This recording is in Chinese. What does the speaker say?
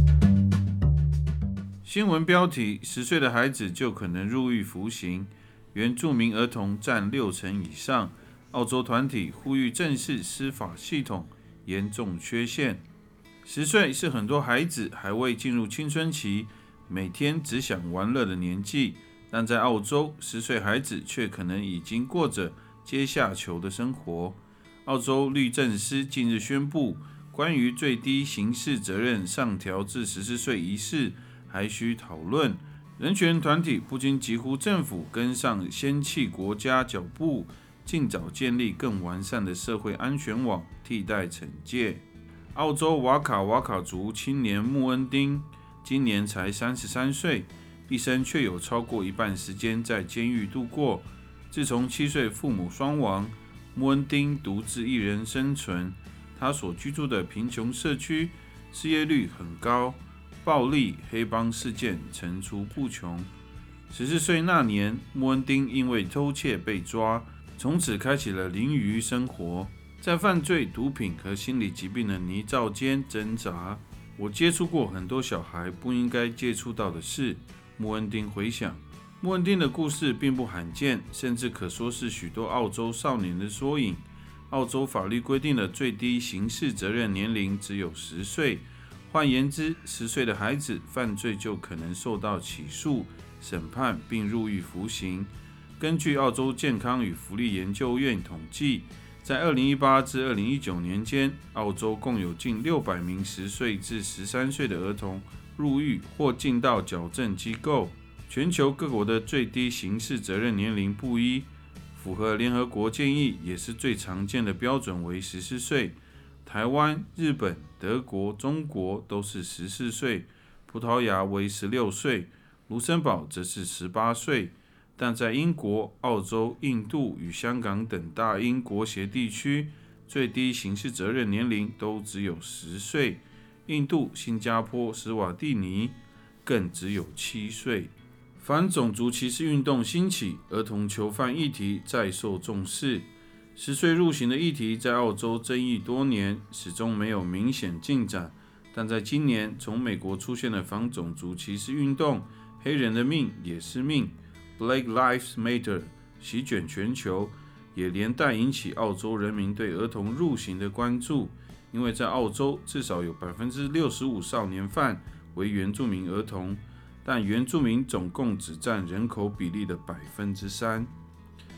新闻标题：十岁的孩子就可能入狱服刑，原住民儿童占六成以上。澳洲团体呼吁正视司法系统严重缺陷。十岁是很多孩子还未进入青春期，每天只想玩乐的年纪，但在澳洲，十岁孩子却可能已经过着阶下囚的生活。澳洲律政司近日宣布，关于最低刑事责任上调至十四岁一事。还需讨论。人权团体不禁疾呼政府跟上先弃国家脚步，尽早建立更完善的社会安全网，替代惩戒。澳洲瓦卡瓦卡族青年穆恩丁今年才三十三岁，一生却有超过一半时间在监狱度过。自从七岁父母双亡，穆恩丁独自一人生存。他所居住的贫穷社区失业率很高，暴力黑帮事件层出不穷。十四岁那年，穆恩丁因为偷窃被抓，从此开启了淋雨生活，在犯罪、毒品和心理疾病的泥沼间挣扎。我接触过很多小孩不应该接触到的事。穆恩丁回想，穆恩丁的故事并不罕见，甚至可说是许多澳洲少年的缩影。澳洲法律规定的最低刑事责任年龄只有十岁，换言之，十岁的孩子犯罪就可能受到起诉、审判并入狱服刑。根据澳洲健康与福利研究院统计，在2018至2019年间，澳洲共有近600名10岁至13岁的儿童入狱或进到矫正机构。全球各国的最低刑事责任年龄不一，符合联合国建议，也是最常见的标准为14岁。台湾、日本、德国、中国都是十四岁，葡萄牙为十六岁，卢森堡则是十八岁。但在英国、澳洲、印度与香港等大英国协地区，最低刑事责任年龄都只有十岁，印度、新加坡、斯瓦蒂尼更只有七岁。反种族歧视运动兴起，儿童囚犯议题再受重视。十岁入刑的议题在澳洲争议多年，始终没有明显进展。但在今年，从美国出现了反种族歧视运动，黑人的命也是命 （Black Lives Matter） 席卷全球，也连带引起澳洲人民对儿童入刑的关注。因为在澳洲，至少有百分之六十五少年犯为原住民儿童，但原住民总共只占人口比例的百分之三。